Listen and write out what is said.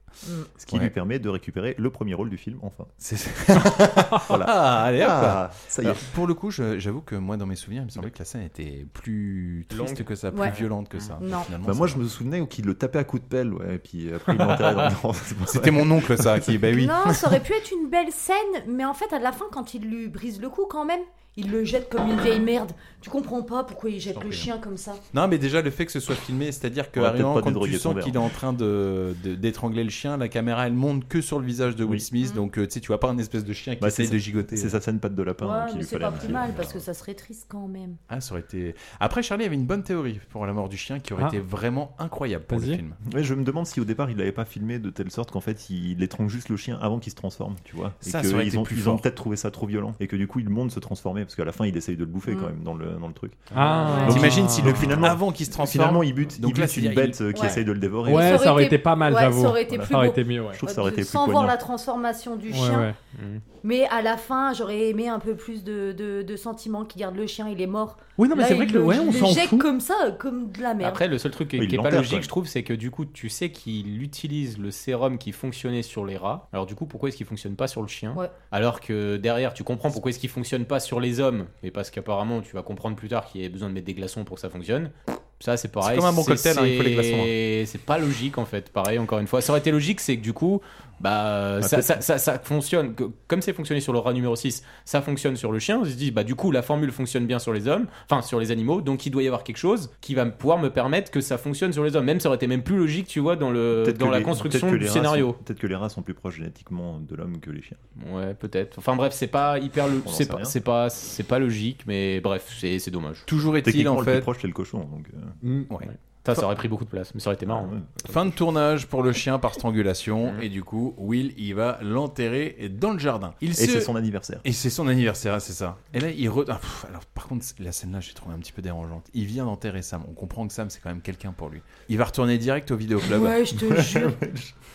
Mm. Ce qui Ouais. lui permet de récupérer le premier rôle du film, enfin. Voilà. Ah, allez, hop. Ah, ça y est. Alors, pour le coup, je- j'avoue que moi, dans mes souvenirs, il me semblait que la scène était plus triste Longue. que ça, plus Ouais. Mm. violente que ça. Non. Finalement, Bah, ça moi, va. je me souvenais qu'il le tapait à coups de pelle, ouais, et puis après, il l'enterrait dans le ventre, c'est pour ça. C'était mon oncle, ça, qui, Eh bah oui. Non, ça aurait pu être une belle scène, mais en fait, à la fin, quand il lui brise le cou, quand même, il le jette comme une vieille merde. Tu comprends pas pourquoi il jette le hein. chien comme ça. Non, mais déjà le fait que ce soit filmé, c'est-à-dire que On va Arian, peut-être pas quand dédroguer tu son sens verre. qu'il est en train de de- d'étrangler le chien, la caméra elle monte que sur le visage de Will Oui. Smith, donc euh, tu sais, tu vois pas un espèce de chien qui Bah, essaye c'est- de gigoter. C'est sa scène patte de lapin hein, Ouais, qu'il mais lui c'est fallait pas un plus petit- mal parce que ça serait triste quand même. Ah, ça aurait été. Après, Charlie avait une bonne théorie pour la mort du chien qui aurait Ah. été vraiment incroyable pour le Vas-y. film. Ouais, je me demande si au départ il l'avait pas filmé de telle sorte qu'en fait il étrangle juste le chien avant qu'il se transforme, tu vois. Et Ça, que ça aurait ils été ont, plus ils ont fort. peut-être trouvé ça trop violent et que du coup il monte se transformer parce qu'à la fin il essaye de le bouffer Mm. quand même dans le, dans le truc. Ah. Donc, T'imagines il- si donc, le- avant qu'il se transforme- Finalement il bute, Donc il là, bute c'est-à-dire, une il- bête euh, qui Ouais. essaye de le dévorer. Ouais, ça aurait été pas mal, ouais, j'avoue. Ça aurait été Voilà. plus Ça aurait beau. été mieux, ouais. Je trouve que ça aurait Euh, été plus Sans voir poignant. la transformation du Ouais, chien. ouais. Mais à la fin, j'aurais aimé un peu plus de, de, de sentiments qui garde le chien, il est mort. Oui, non, mais Là, c'est vrai il que le- ouais, il on s'en jette fout. comme ça, comme de la merde. Après, le seul truc qui Oui, il qui est pas l'enterre, logique, quoi. je trouve, c'est que du coup, tu sais qu'il utilise le sérum qui fonctionnait sur les rats. Alors, du coup, pourquoi est-ce qu'il fonctionne pas sur le chien Ouais. Alors que derrière, tu comprends pourquoi est-ce qu'il fonctionne pas sur les hommes. Mais parce qu'apparemment, tu vas comprendre plus tard qu'il y a besoin de mettre des glaçons pour que ça fonctionne. Ça, c'est pareil. comme un bon cocktail, hein, il faut les glaçons, c'est- C'est pas logique, en fait. Pareil, encore une fois. Ça aurait été logique, c'est que du coup, bah, ça, peut-être- ça, ça, ça fonctionne. Que- Comme c'est fonctionné sur le rat numéro 6, ça fonctionne sur le chien. On se dit, bah, du coup, la formule fonctionne bien sur les hommes, enfin, sur les animaux, donc il doit y avoir quelque chose qui va pouvoir me permettre que ça fonctionne sur les hommes. Même ça aurait été même plus logique, tu vois, dans, le, Peut-être dans que la les- construction peut-être que du les rats scénario. sont- Peut-être que les rats sont plus proches génétiquement de l'homme que les chiens. Ouais, peut-être. Enfin, bref, c'est pas hyper. lo- On en C'est sait pas, rien. c'est pas, c'est pas logique, mais bref, c'est c'est dommage. Toujours est-il Techniquement en le plus fait. proche c'est le cochon donc. euh, Mm. Ouais. Ça, ça aurait pris beaucoup de place, mais ça aurait été Ah marrant. Fin de tournage pour le chien par strangulation et du coup Will il va l'enterrer dans le jardin. Il Et se- c'est son anniversaire. Et c'est son anniversaire, hein, c'est ça. Et là il re... Ah, pff, alors par contre la scène là j'ai trouvé un petit peu dérangeante. Il vient d'enterrer Sam. On comprend que Sam c'est quand même quelqu'un pour lui. Il va retourner direct au vidéoclub. Ouais, je te jure.